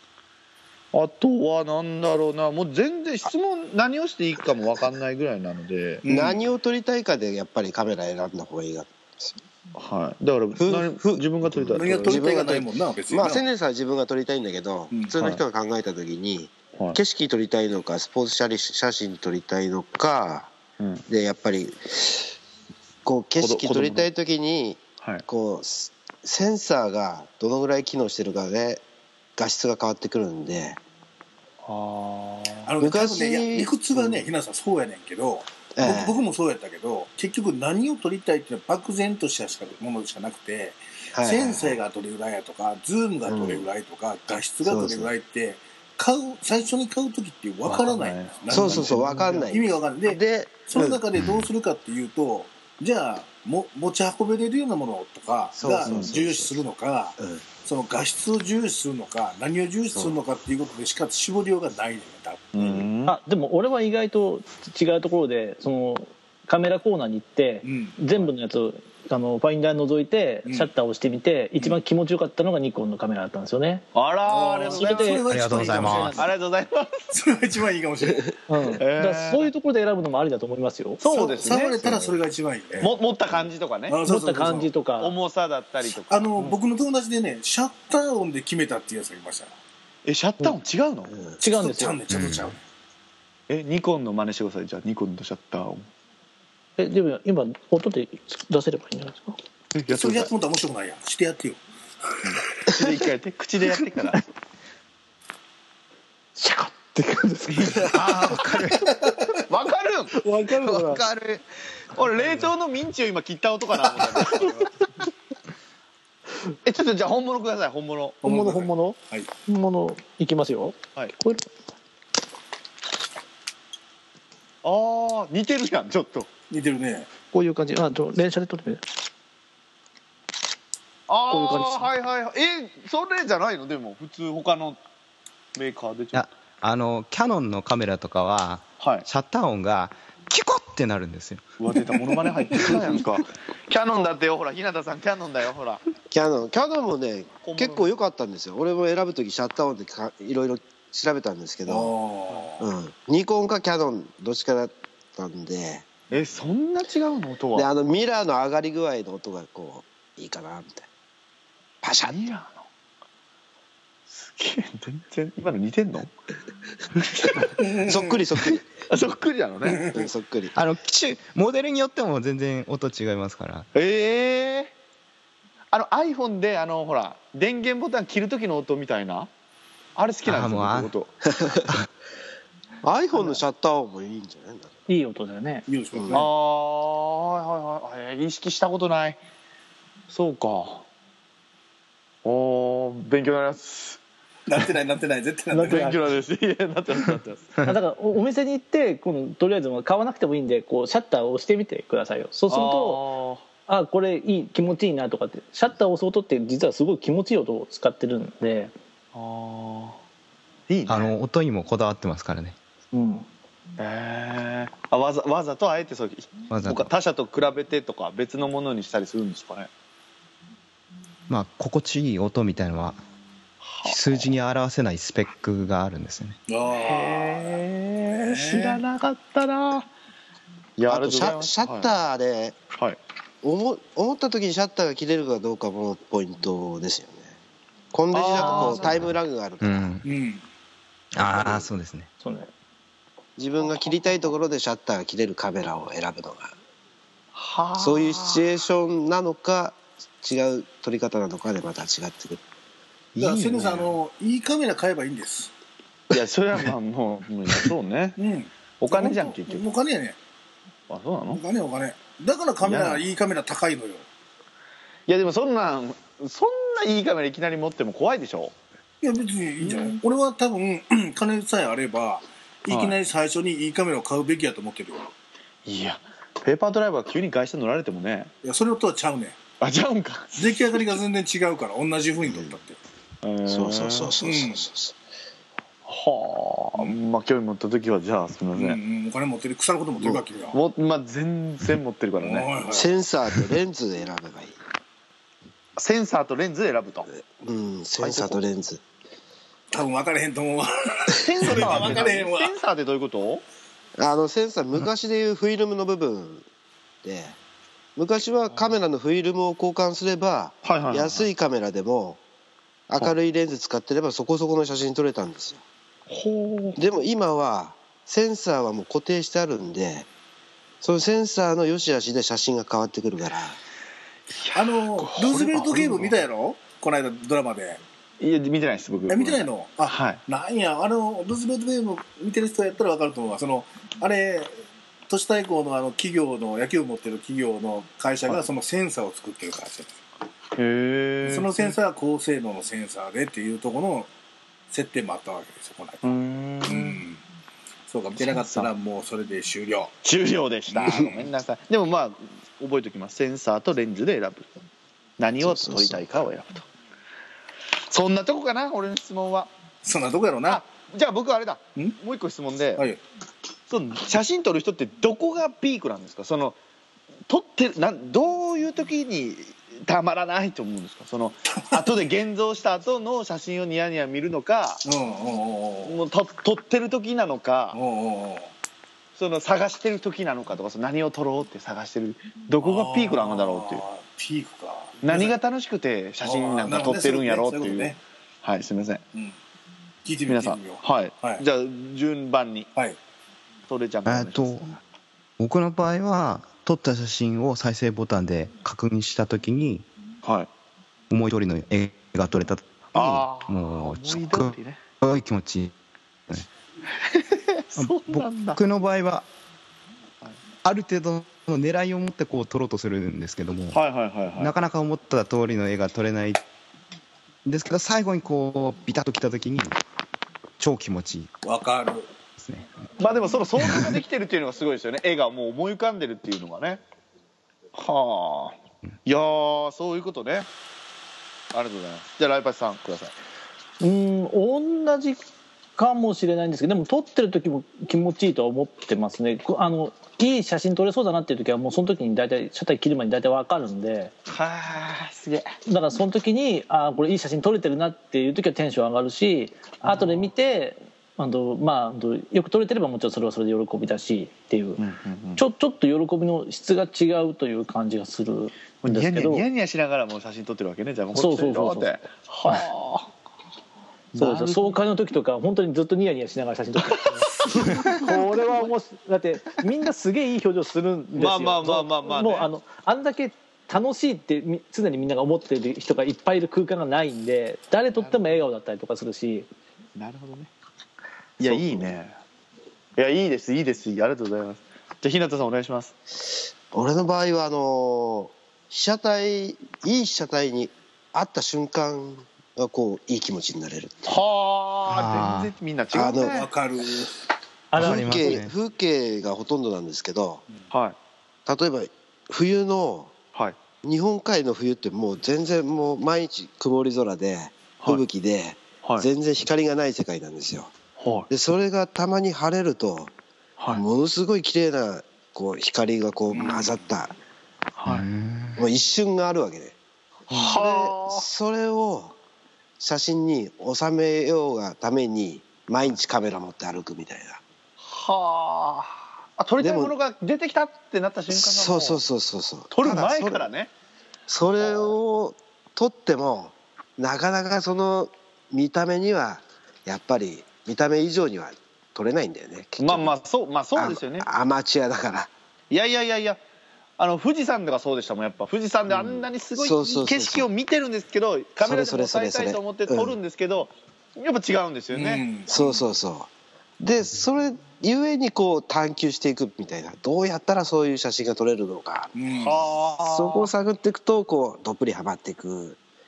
あとはなんだろうなもう全然質問何をしていいかもわかんないぐらいなので、うん何を撮りたいかでやっぱりカメラ選んだ方がいいがはいだからふ何自分が撮りたい何が撮りたいがないもんな別になまあ千年さんは自分が撮りたいんだけどうん普通の人が考えた時にはい景色撮りたいのかスポーツ写り写真撮りたいのかうんでやっぱりこう景色撮りたい時にはいこうセセンサーがどのぐらい機能してるかで画質が変わってくるんでああのね昔多分ねいや理屈はねうんひなさんそうやねんけど、ええ僕僕もそうやったけど結局何を撮りたいっていうのは漠然としたしかものしかなくて、はいセンサーがどれぐらいやとかズームがどれぐらいとか、画質がどれぐらいって買う最初に買う時って分からないんですわかんない何そうそうそうわかんない意味が分かんないででその中でどうするかっていうと、じゃあも持ち運べれるようなものとかそうそうがそうそう重視するのかうんその画質を重視するのか何を重視するのかっていうことでしか絞りようがないのよ多分。ーうんあでも俺は意外と違うところでそのカメラコーナーに行って、うん全部のやつをあのファインダー覗いてうんシャッターを押してみて、一番気持ちよかったのがニコンのカメラだったんですよね、あらーありがとうございそれでますありがとうございまありがとうございますそれが一番いいかもしれない。うんだからそういうところで選ぶのもありだと思いますよそうですね触れたらそれが一番いいね。も持った感じとかねあ持った感じ。とか重さだったりとかあの、僕の友達でね、シャッター音で決めたっていうやつがいました。えシャッター音違うの、違うんですちょっとちゃうよね、ちょっとちゃうね。えニコンの真似してくださいじゃあニコンとシャッター音えでも今音で出せればいいんじゃないですかえやってそくれやださってもらったら面白くないやん。してやってよ。い口で一回やって口でやってからシャカって感じですかああわかるわかるわかるわかる俺霊長のミンチを今切った音かな思ったんだけどえちょっとじゃあ本物ください本物本物本物はい。本物いきますよはいこれあー似てるやんちょっと似てるね。こういう感じあちょ連写で撮ってみるあこういう感じですあはいはいはいえそれじゃないのでも普通他のメーカーでちょっああのキャノンのカメラとかははいシャッター音がキュコってなるんですようわ出たモノマネ 入ってきたやんかキャノンだってよほら日向さんキャノンだよ ほらキャノンキャノンもね本物結構良かったんですよ俺も選ぶ時シャッター音でかいろいろ調べたんですけど、あうん、ニコンかキャノンどっちかだったんでえそんな違うの音ではあのミラーの上がり具合の音がこういいかなみたいなパシャッミラーのすげえ全然今の似てんのそっくりそっくり、あそっくりなのねうん、そっ くりあの機種モデルによっても全然音違いますからええあの iPhone であのほら電源ボタン切る時の音みたいなあれ好きなんですよあーもうあ僕音 iPhone のシャッター音もいいんじゃないんだいい音だよねいいですよあーねはいはいはいえー意識したことないそうかおー勉強になりますなってないなってない絶対なってな勉い強になりますいやなってますなって ます あだからおお店に行ってこのとりあえず買わなくてもいいんでこうシャッターを押してみてくださいよそうするとあこれいい気持ちいいなとかってシャッターを押す音って実はすごい気持ちいい音を使ってるんで、あーあーいいねあの音にもこだわってますからねうん、えー、あわざわざとあえてそうわざと他他社と比べてとか別のものにしたりするんですかねまあ心地いい音みたいのは数字に表せないスペックがあるんですよねあへー知らなかったないやあとシャシャッーターで、はい、はい思思った時にシャッターが切れるかどうかもポイントですよねコンデジだとあこーうタイムラグがあるかうら、んうんああそうですねそうね自分が切りたいところでシャッターが切れるカメラを選ぶのがはあそういうシチュエーションなのか違う撮り方なのかでまた違ってくるだからいいねセネさんあのいいカメラ買えばいいんですいやそれはまあもうもうそうねうんお金じゃん結局お金やねあそうなおの金お金だからカメいやラいいカメラ高いのよいやでもそんなんそんないいカメラいきなり持っても怖いでしょいや別にいいんじゃない、俺は多分 金さえあればいきなり最初にいいカメラを買うべきやと思ってるよいやペーパードライバー急に外車乗られてもねいやそれとはちゃうねんあちゃうんか出来上がりが全然違うから同じ風に撮ったってそうそうそううそうそうそうはあまあ興味持った時はじゃあすみまうせん、ん、うん、お金持ってる腐ること持ってるか君はもまあ、全然持ってるからねおいおいセンサーとレンズで選べばいいセンサーとレンズで選ぶとうんセンサーとレンズ多分分かれへんと思うわセンサーはっ分てかれへんわセンサーってどういうことあのセンサー昔でいうフィルムの部分で昔はカメラのフィルムを交換すればはいはいはい安いカメラでも明るいレンズ使ってればそこそこの写真撮れたんですよほでも今はセンサーはもう固定してあるんでそのセンサーの良し悪しで写真が変わってくるからあのルーズベルトゲーム見たやろこの間ドラマでういや見てないです僕え見てないのあ、はいなんやあのルーズベルトゲーム見てる人やったら分かると思うわそのあれ都市対抗のあの企業の野球部持ってる企業の会社がそのセンサーを作ってる会社へえそのセンサーは高性能のセンサーでっていうところの設定もあったわけですよこの間うーんうんそうか見てなかったらもうそれで終了終了でしたごめんなさいでもまあ覚えておきますセンサーとレンズで選ぶ何を撮りたいかを選ぶとそんなとこかな俺の質問はそんなとこやろなあじゃあ僕あれだんもう一個質問で、はいその写真撮る人ってどこがピークなんですかその撮ってるなんどういう時にたまらないと思うんですかそ の後で現像した後の写真をニヤニヤ見るのかうんうんうんもうと撮ってる時なのかうんうんうんその探してる時なのかとかその何を撮ろうって探してるどこがピークなんだろうっていうあーピークか何が楽しくて写真なんか撮ってるんやろうってあーなるほいうどねそういうことねはいすみませんうん聞いてみよ皆う聞さいんてみようはい、はいじゃあ順番にはい撮れちゃんえからおー願っいしますと僕の場合は撮った写真を再生ボタンで確認した時にはい思い通りの絵が撮れた時あーにもうすっ思いご通りねい気持ちいいそうなんだ僕の場合はある程度の狙いを持ってこう撮ろうとするんですけども、はいはいはいはいなかなか思った通りの絵が撮れないんですけど最後にこうビタッときた時に超気持ちいいわかるですねまあでもその想像ができてるっていうのがすごいですよね絵がもう思い浮かんでるっていうのがねはあいやーそういうことねありがとうございますじゃあライパチさんくださいうん同じかもしれないんですけどでも撮ってる時も気持ちいいとは思ってますねこあのいい写真撮れそうだなっていう時はもうその時に大体車体切る前に大体分かるんではあすげえだからその時にあーこれいい写真撮れてるなっていう時はテンション上がるし後で見てあの、まああの、よく撮れてればもちろんそれはそれで喜びだしっていう、ちょちょっと喜びの質が違うという感じがするんニでヤすニけヤどニヤニヤしながらもう写真撮ってるわけねじゃあもうそうそうそうこっちでどってはそうですよなるほど総会の時とか本当にずっとニヤニヤしながら写真撮ってますねこれは面白いだってみんなすげえいい表情するんですよまあまあまあまあまあねもうあのあんだけ楽しいってみ常にみんなが思ってる人がいっぱいいる空間がないんで誰撮っても笑顔だったりとかするしあなるほどねいやいいねいやいいですいいですありがとうございますじゃあ日向さんお願いします俺の場合はあの被写体いい被写体に会った瞬間がこういい気持ちになれるはああー全然みんな違あうのわねかる。あわかのり風ます景,、ね風景がほとんどなんですけどはい例えば冬のはい日本海の冬ってもう全然もう毎日曇り空で吹雪で、はい全然光がない世界なんですよはいでそれがたまに晴れると、はいものすごい綺麗なこう光がこう混ざった、はいうーんもう一瞬があるわけでそれはあそれを写真に収めようがために毎日カメラ持って歩くみたいなはああ撮りたいものが出てきたってなった瞬間がそうそううそうそうそう撮るただ前それからねそれを撮ってもなかなかその見た目にはやっぱり見た目以上には撮れないんだよね結局まあまあそうまあそうですよねアアマチュアだからいやいやいやいやあの富士山とかそうでしたもんやっぱ富士山であんなにすごいそうそうそうそう景色を見てるんですけどカメラでそもれそ抑れえそたれいと思って撮るんですけどやっぱ違うんですよね、そうそうそうでそれゆえにこう探求していくみたいなどうやったらそういう写真が撮れるのかうん。うん。はあそこを探っていくとこうどっぷりハマっていく